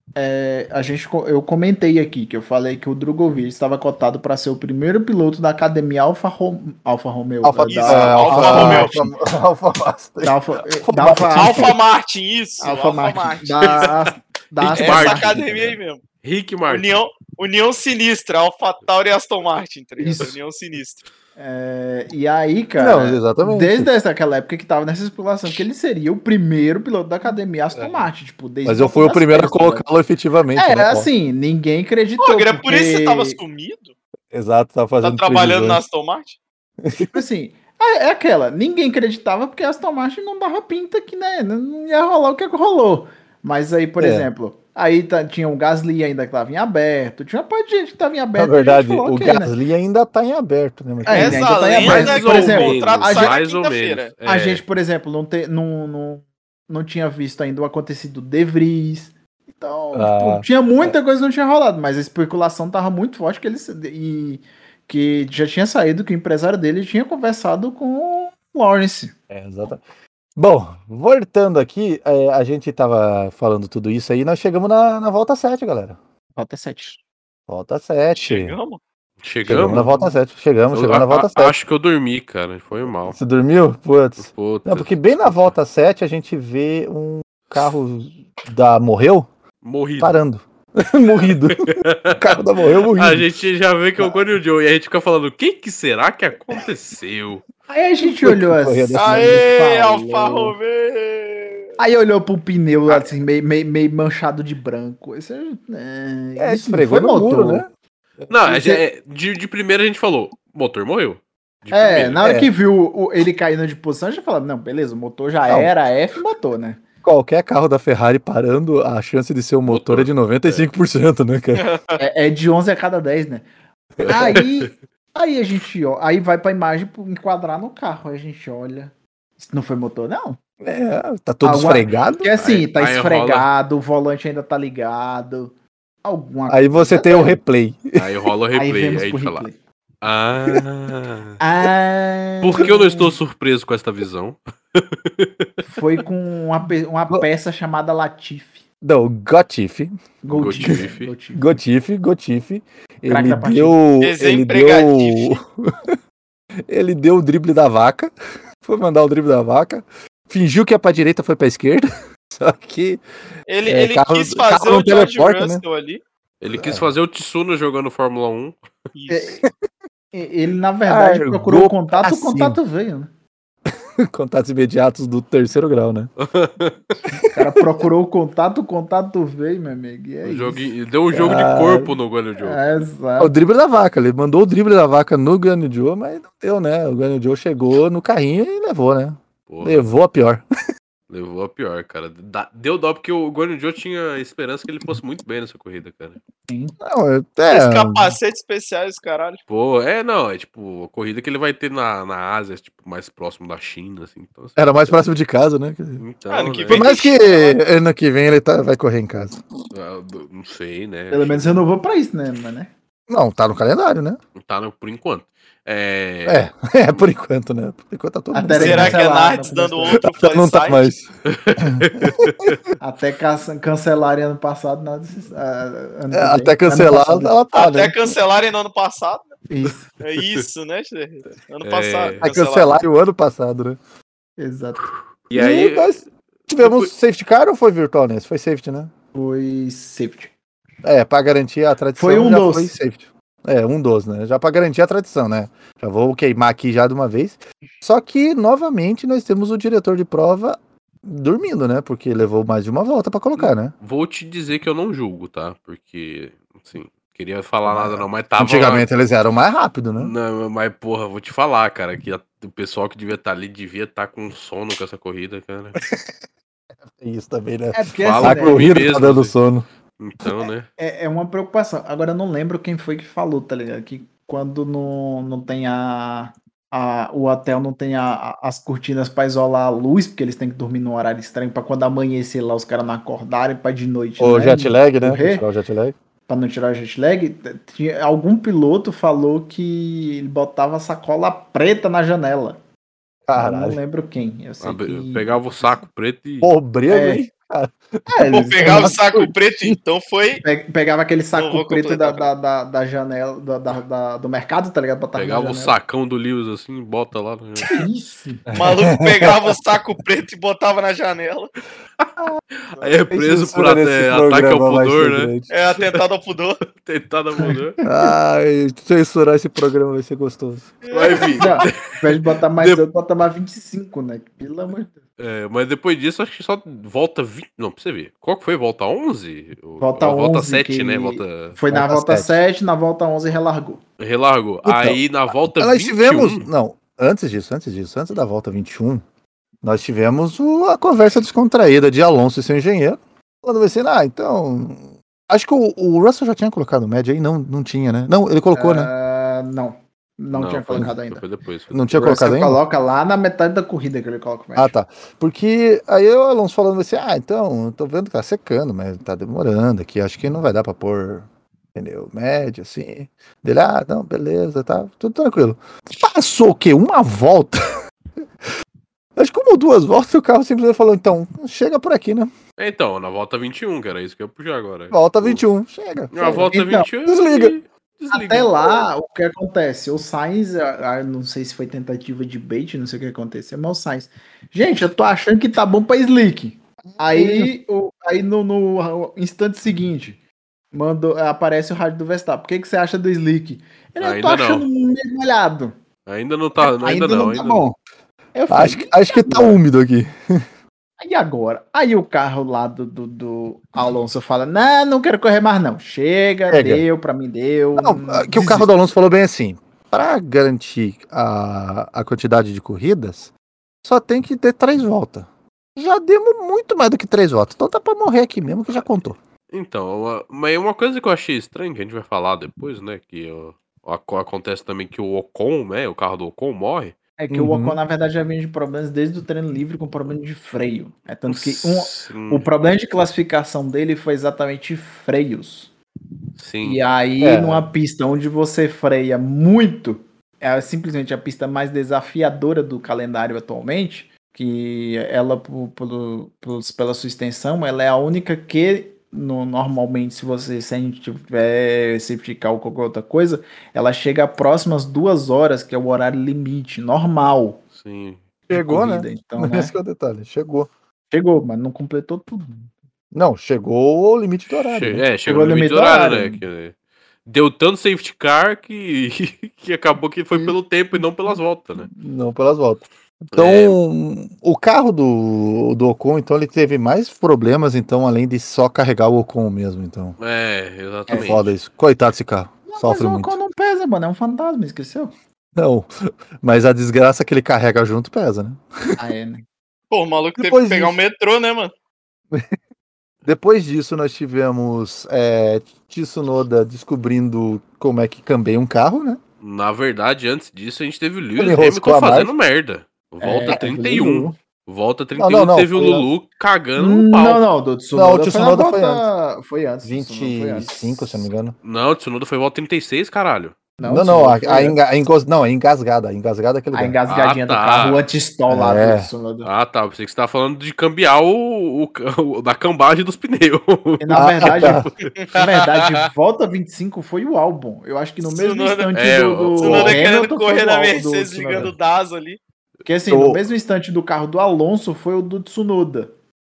é, a gente, eu comentei aqui que eu falei que o Drogovic estava cotado para ser o primeiro piloto da academia Alfa, Rom, Alfa Romeo. Alfa, da, Isso, é, Alfa Alfa, Romeo. Alfa, Alfa da Alfa, da Alfa, Alfa Martin, isso. Alfa Alfa Martin, Martin. da, da Rick Martin. academia aí mesmo. Rick Martin. União, União Sinistra, Alfa Tauri e Aston Martin, tá? Isso. União Sinistra. É, e aí, cara, Não, exatamente. desde essa, aquela época que tava nessa especulação, que ele seria o primeiro piloto da academia Aston Martin, tipo, desde Mas eu a fui o primeiro a tá ligado? colocá-lo efetivamente. É, né, pô? assim, ninguém acreditou. Pô, era por isso que você tava sumido? Exato, tava Tá fazendo trabalhando na. Aston Martin? Tipo assim, é, é aquela, ninguém acreditava porque a Aston Martin não dava pinta que, né, não ia rolar o que rolou. Mas aí, por É. exemplo, aí tá- tinha o Gasly ainda que tava em aberto, tinha uma parte de gente que tava em Na aberto. verdade, e a gente falou, o ok, né? Gasly ainda tá em aberto, né? Mas É, bem. ainda tá em aberto. é Por o exemplo, a na mais ou menos. A É. gente, por exemplo, não, te, não, não, não tinha visto ainda o acontecido De Vries. Então, Ah, tipo, tinha muita coisa que não tinha rolado, mas a especulação tava muito forte que ele e que já tinha saído que o empresário dele tinha conversado com o Lawrence. É, exatamente. Bom, voltando aqui, é, a gente tava falando tudo isso aí, nós chegamos na, na volta 7, galera. Falta 7. Volta 7. Chegamos? Chegamos Chegamos? na volta 7. Chegamos, Eu chegamos na a- volta a- 7. Acho que eu dormi, cara. Foi mal. Você dormiu? Putz. Puta. Não, porque bem na volta 7 a gente vê um carro da Morreu Morri. parando. Morrido. o carro da Morreu morrido. A gente já vê que é o Gordon e o Joe. E a gente fica falando, o que que será que aconteceu? Aí a gente olhou assim. Aê, falou. Alfa Romeo! Aí olhou pro pneu assim, meio, meio, meio manchado de branco. Esse é, É, isso esfregou no foi muro, motor. né? Não, Você- é- de, de primeira a gente falou, motor morreu. De É, primeira. na hora É. que viu o- ele caindo de posição, já falava, não, beleza, o motor já Não. era F motor, né? Qualquer carro da Ferrari parando, a chance de ser o motor, Motor, é de 95%, né, cara? É, é de 11 a cada 10, né? Aí, aí a gente, ó, aí vai pra imagem enquadrar no carro, aí a gente olha. Isso não foi motor, não? É, tá todo Alguma- esfregado. Porque assim, Aí- tá aí esfregado, o volante ainda tá ligado. Alguma Aí você tem o replay. Aí rola o Aí replay. Aí, vemos a gente pro fala, replay. ah... Ah, Por que eu não estou surpreso com esta visão? Foi com uma, pe- uma peça chamada Latifi. Não, Gotif. Gotif. Gotif. Gotif, Ele deu. Ele deu. Ele deu o drible da vaca. Foi mandar o drible da vaca. Fingiu que ia pra direita, foi pra esquerda. Só que. Ele, É, ele carro- quis fazer o George né? Russell ali. Ele quis fazer o Tsuno jogando Fórmula 1. Isso. Ele, na verdade, Ah, procurou contato, o contato veio, né? Contatos imediatos do terceiro grau, né? O cara procurou o contato, o contato veio, meu amigo. E é O deu um jogo Cara. de corpo no Guanyu Joe. É, O exato. drible da vaca. Ele mandou o drible da vaca no Guanyu Joe, mas não deu, né? O Guanyu Joe chegou no carrinho e levou, né? Porra, Levou a pior. levou a pior, cara. Deu dó porque o Guanyu Joe tinha esperança que ele fosse muito bem nessa corrida, cara. Não, é, Os é, capacetes especiais, caralho. Pô, é, não, é tipo, a corrida que ele vai ter na, na Ásia, tipo, mais próximo da China, assim. Então, assim, era mais próximo de casa, né? Então, que né, Por mais que China ano que vem ele tá- vai correr em casa. ah, Não sei, né? Pelo menos renovou pra isso, né? Mas, né? Não, tá no calendário, né? Tá, né, por enquanto. É. É, é, por enquanto, né? Por enquanto tá todo mundo. Será que é Nardes não dando outro Até não tá mais. Até can- cancelarem ano passado, nada. se- ah, ano É, até cancelar, ela tá, Até né? cancelarem no ano passado. Isso, É isso, né? Ano É. passado. Vai cancelar o ano passado, né? exato. E aí, nós tivemos safety car ou foi virtual nesse? Foi safety, né? Foi safety. É, pra garantir a tradição. Foi um já dos. Foi safety. É, um dos, né? Já pra garantir a tradição, né? Já vou queimar aqui já de uma vez. Só que, novamente, nós temos o diretor de prova dormindo, né? Porque levou mais de uma volta pra colocar, né? vou te dizer que eu não julgo, tá? Porque, assim, queria falar nada não, mas tava... Antigamente eles eram mais rápidos, né? Não, mas porra, vou te falar, cara, que a- o pessoal que devia estar ali devia estar com sono com essa corrida, cara. Isso também, né? É porque Fala assim, né, corrida tá dando assim. sono. Então, né? é, é uma preocupação. Agora eu não lembro quem foi que falou, tá ligado? Que quando não, não tem a, a. O hotel não tem a- a- as cortinas pra isolar a luz, porque eles têm que dormir num horário estranho, pra quando amanhecer lá os caras não acordarem pra de noite. O né, jet lag, né? correr. Tirar o jet lag. Pra não tirar o jet lag. Tinha, algum piloto falou que ele botava sacola preta na janela. Eu não Caralho. lembro quem. Eu sei Ah, que... Pegava o saco preto e. Pobreza, É. hein? É, eles- pegar o saco preto, então foi. Pe- Pegava aquele saco preto da, da, da, da janela da, da- da- do mercado, tá ligado? Na Pegava o sacão do Lewis assim e bota lá. Que Isso. O maluco pegava o saco preto e botava na janela. Aí é preso por até, ataque ao programa vai pudor, ser né? É atentado ao pudor. Tentado ao pudor. Ai, censurar esse programa vai ser gostoso. Vai vir. Não, invés de botar mais De- 8, bota mais 25, né? Pelo amor de Deus. É, mas depois disso, acho que só volta 20. Não, pra você ver. Qual que foi? Volta 11? O- Volta a Volta 11 7, que- né? Volta. Foi na Volta volta sete. 7, na volta 11 relargou. Relargou. Então, Aí na volta Nós 21. tivemos. Não, antes disso, antes disso, antes da volta 21, nós tivemos o- a conversa descontraída de Alonso e seu engenheiro. Falando assim, ah, então. Acho que o, o Russell já tinha colocado o médio aí? Não, não tinha, né? Não, ele colocou, né? Ah, não, não, tinha foi- colocado ainda. Foi depois. foi Não tinha colocado ainda? coloca lá na metade da corrida que ele coloca o. Ah, tá. Porque aí o Alonso falando assim, ah, então, eu tô vendo que tá secando, mas tá demorando aqui, acho que não vai dar pra pôr pneu médio, assim. Dele, ah, não, beleza, tá, tudo tranquilo. Passou o quê? Uma volta? acho que uma ou duas voltas o carro simplesmente falou, então, chega por aqui, né? Então, na volta 21, que era isso que eu ia puxar agora. Volta 21, chega. Na chega. volta Então, 21. desliga. Desliga. Até lá, o que acontece? O Sainz, ah, ah, não sei se foi tentativa de bait, não sei o que aconteceu, mas o Sainz. Gente, eu tô achando que tá bom pra Slick. Aí, o, aí no, no instante seguinte, mandou, aparece o rádio do Verstappen. O que, que você acha do Slick? Ele, eu tô Ainda não. achando meio molhado. Ainda não tá. Ainda, não, tá ainda bom. Eu falei, Acho acho que tá úmido aqui. E agora? Aí o carro lá do, do, do Alonso fala: Não, não quero correr mais, não. Chega, Chega. deu, pra mim deu. Não, que o carro do Alonso falou bem assim, para garantir a, a quantidade de corridas, só tem que ter três voltas. Já demos muito mais do que três voltas, então tá pra morrer aqui mesmo que já contou. Então, mas uma coisa que eu achei estranha, que a gente vai falar depois, né? Que ó, ac- acontece também que o Ocon, né? O carro do Ocon morre. É que o Uhum. Ocon, na verdade, já vinha de problemas desde o treino livre com problema de freio. É tanto que um- o problema de classificação dele foi exatamente freios. sim. E aí, É. numa pista onde você freia muito, é simplesmente a pista mais desafiadora do calendário atualmente, que ela, por- pelo- pelos- pela sua extensão, ela é a única que, no- normalmente, se você se a gente tiver safety car ou qualquer outra coisa, ela chega próximas duas horas, que é o horário limite, normal. Sim. Chegou, né? corrida. Então, né, Esse que é o detalhe, chegou. chegou, mas não completou tudo. Não, chegou o limite do horário. Che- né? É, chegou no limite do horário, né? que- deu tanto safety car que, que acabou que foi pelo tempo e não pelas voltas, né? Não pelas voltas. Então, É. o carro do, do Ocon, então, ele teve mais problemas, então, além de só carregar o Ocon mesmo, então. É, É exatamente. foda isso. Coitado desse carro. Não, Sofre mas o muito. Ocon não pesa, mano, é um fantasma, esqueceu? Não, mas a desgraça que ele carrega junto pesa, né? Ah, é, né? Pô, o maluco teve Depois que pegar o disso- metrô, né, mano? Depois disso, nós tivemos é, Tsunoda descobrindo como é que cambeia um carro, né? Na verdade, antes disso, a gente teve o Lewis Hamilton fazendo merda. Volta É, 31. Volta 31 não, não, teve o Lulu cagando no pau. Não, não, do Tsunoda, Não, o foi, Tsunoda foi volta... foi antes. foi antes. 25, se não me engano. Não, o Tsunoda foi volta 36, caralho. Não, não, Tsunoda a, a, antes. enga- a engos- não, a engasgada. A engasgada que ele A engasgadinha Ah, do tá. carro, o anti-stall lá É. do Tsunoda. Ah, tá. Pensei que você tava falando de cambiar o, o- o- da cambagem dos pneus. E na Ah, verdade, tá. na verdade, volta 25 foi o álbum. Eu acho que no mesmo Tsunoda- instante É, do, o do Tsunoda Hamilton querendo correr na do Mercedes, ligando o DAS ali. Porque assim, no mesmo instante do carro do Alonso foi o do Tsunoda.